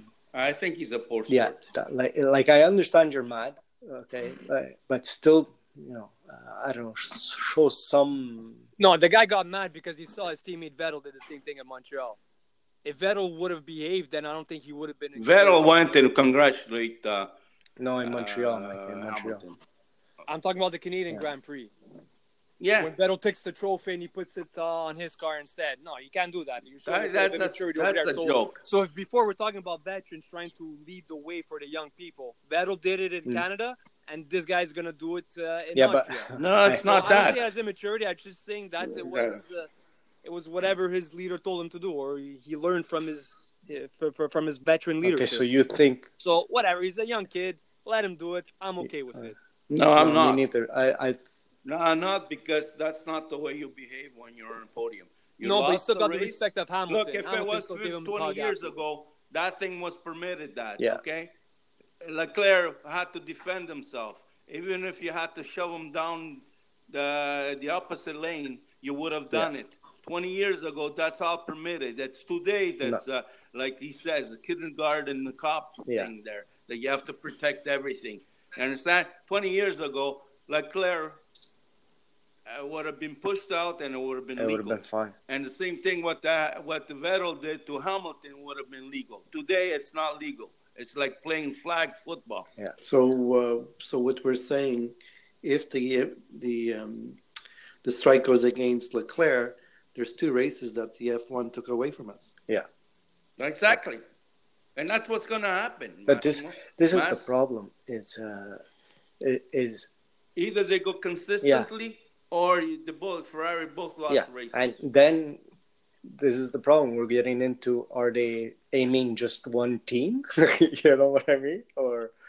I think he's a poor sport. Oh, Yeah, that- like like I understand you're mad, okay, but, but still, you know, uh, I don't know, sh- show some No, the guy got mad because he saw his teammate Vettel did the same thing at Montreal. If Vettel would have behaved, then I don't think he would have been. Vettel went and congratulate uh, no in Montreal, uh, Mike, in Montreal. Hamilton. I'm talking about the Canadian Yeah. Grand Prix. Yeah, When Vettel takes the trophy and he puts it uh, on his car instead. No, you can't do that. You're showing That- a that- bit of that's- immaturity over that's there. a so, joke. So if before we're talking about veterans trying to lead the way for the young people, Vettel did it in Hmm. Canada, and this guy's gonna do it uh, in Yeah, but Austria. No, it's not I don't see it that. as immaturity. I'm just saying that it was uh, it was whatever his leader told him to do, or he he learned from his uh, fr- fr- from his veteran leadership. okay, so, so you think whatever, he's a young kid. Let him do it. I'm okay with it. No, I'm me not. neither. I, I No, I'm not because that's not the way you behave when you're on a podium. You no, but he lost still got the race. respect of Hamilton. Look, if it Hamilton was still gave him his 20 hug years afterwards. ago, that thing was permitted. That Yeah. okay. Leclerc had to defend himself. Even if you had to shove him down the the opposite lane, you would have done it. 20 years ago, that's all permitted. That's today. That's uh, like he says, the kindergarten, the cop Yeah. thing there that you have to protect everything. You understand? 20 years ago, Leclerc uh, would have been pushed out and it would have been it would have legal. been fine. And the same thing what the, what the Vettel did to Hamilton would have been legal. Today it's not legal. It's like playing flag football. So, uh, so what we're saying, if the the um, the strike goes against Leclerc, there's two races that the F1 took away from us. Exactly. And that's what's going to happen. But this- Massimo. This is Mas- the problem. It's uh, it is either they go consistently or the both Ferrari both lost yeah, races. and then this is the problem we're getting into. Are they aiming just one team? you know what I mean? Or